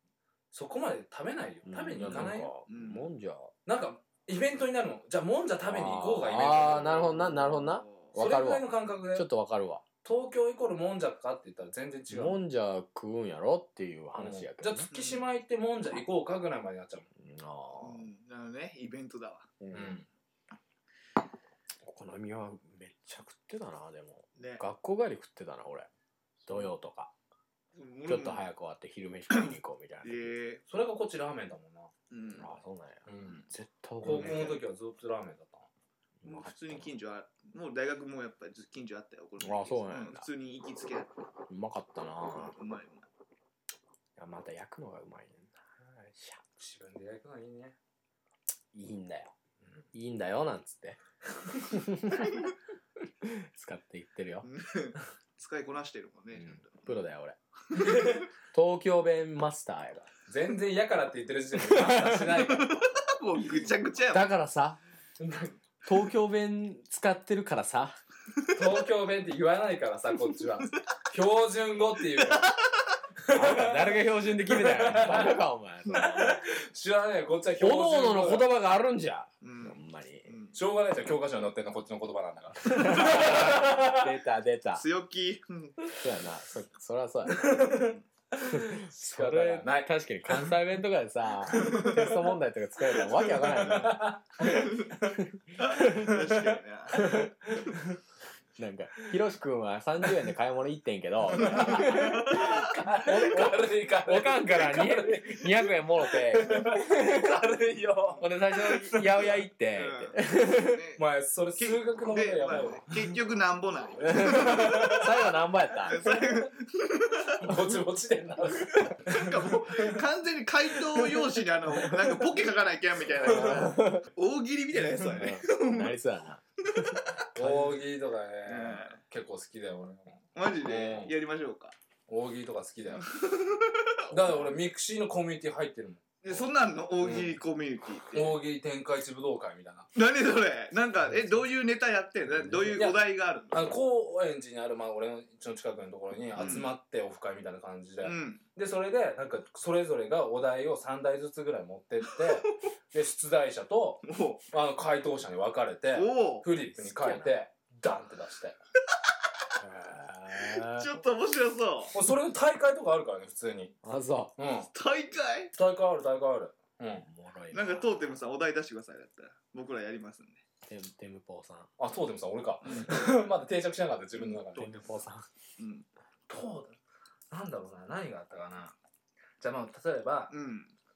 そこまで食べないよ食べに行かないようんんかもんじゃなんかイベントになるのじゃあもんじゃ食べに行こうがイベントにあーななるるほどななるほどなわそれかるぐらわいの感覚でちょっとわかるわ東京イコールもんじゃかって言ったら全然違うもんじゃ食うんやろっていう話やけど、うんじゃあ月島行ってもんじゃ行こうかぐらいまでになっちゃううんああうんなのねイベントだわうんもん、お好みはめっちゃ食ってたなでもね学校帰り食ってたな俺土曜とかちょっと早く終わって昼飯食いに行こうみたいな、えそれがこっちラーメンだもんな、えうんああそうなんやうん、絶対お好高み校焼のき時はずっとラーメンだったうもまうかったな普通に近所あもう大学もやっぱり近所あったよこあそうなんや普通に行きつけやったうまかったなう まいういやまた焼くのがうまいねんなしゃ自分で焼くのいいねいいんだよいいんだよなんつって 使っていってるよまい使いこなしてるもんねちゃんとプロだよ俺東京弁マスターやか全然嫌からって言ってる時点で感謝しないからもうぐちゃぐちゃやらもんだからさ東京弁使ってるからさ東京弁って言わないからさこっちは標準語っていうから誰が標準で決めたよバカかお前知らないよこっちはお標準の語おのの言葉があるんじゃうほんんまにうんしょうがないじゃん教科書に載ってんのこっちの言葉なんだから出た出たそ強気うんうやなそそりゃそうやな仕それない確かに関西弁とかで さテスト問題とか作られたらわけわからないな確かにななんかひろしくんは30円で買い物行ってんけ ど軽い軽いおかんからに軽い200円もろて軽いよほんで最初八百屋行っうてんねお前それ数学のことでやばいわまあ結局なんぼない 最後何倍やったそれぼちぼちでんななんかもう完全に回答用紙にあのなんかボケ書かないけんみたいな大喜利みたいなやつだねうんなりそうや な大喜利とかねうん結構好きだよ俺もマジでやりましょうか大喜利とか好きだよだから俺ミクシーのコミュニティ入ってるでそんなんの大喜利コミュニティって、もん大喜利天下一武道会みたいな何それなんかえどういうネタやってんのどういうお題があるのあの高円寺にある、まあ、俺の家の近くのところに集まってオフ会みたいな感じで、うんでそれでなんかそれぞれがお題を3題ずつぐらい持ってって で出題者とおあの回答者に分かれておフリップに書いてダンって出してちょっと面白そうもうそれの大会とかあるからね普通にあ、そうん大会大会ある大会あるうんう。おもろいなんかトーテムさんお題出してくださいだったら僕らやりますんでテム、テムポーさん。あそうでもさ俺か まだ定着しなかった自分の中テでムポーさん。うんそうだなんだろうな何があったかなじゃあまあ例えば、うん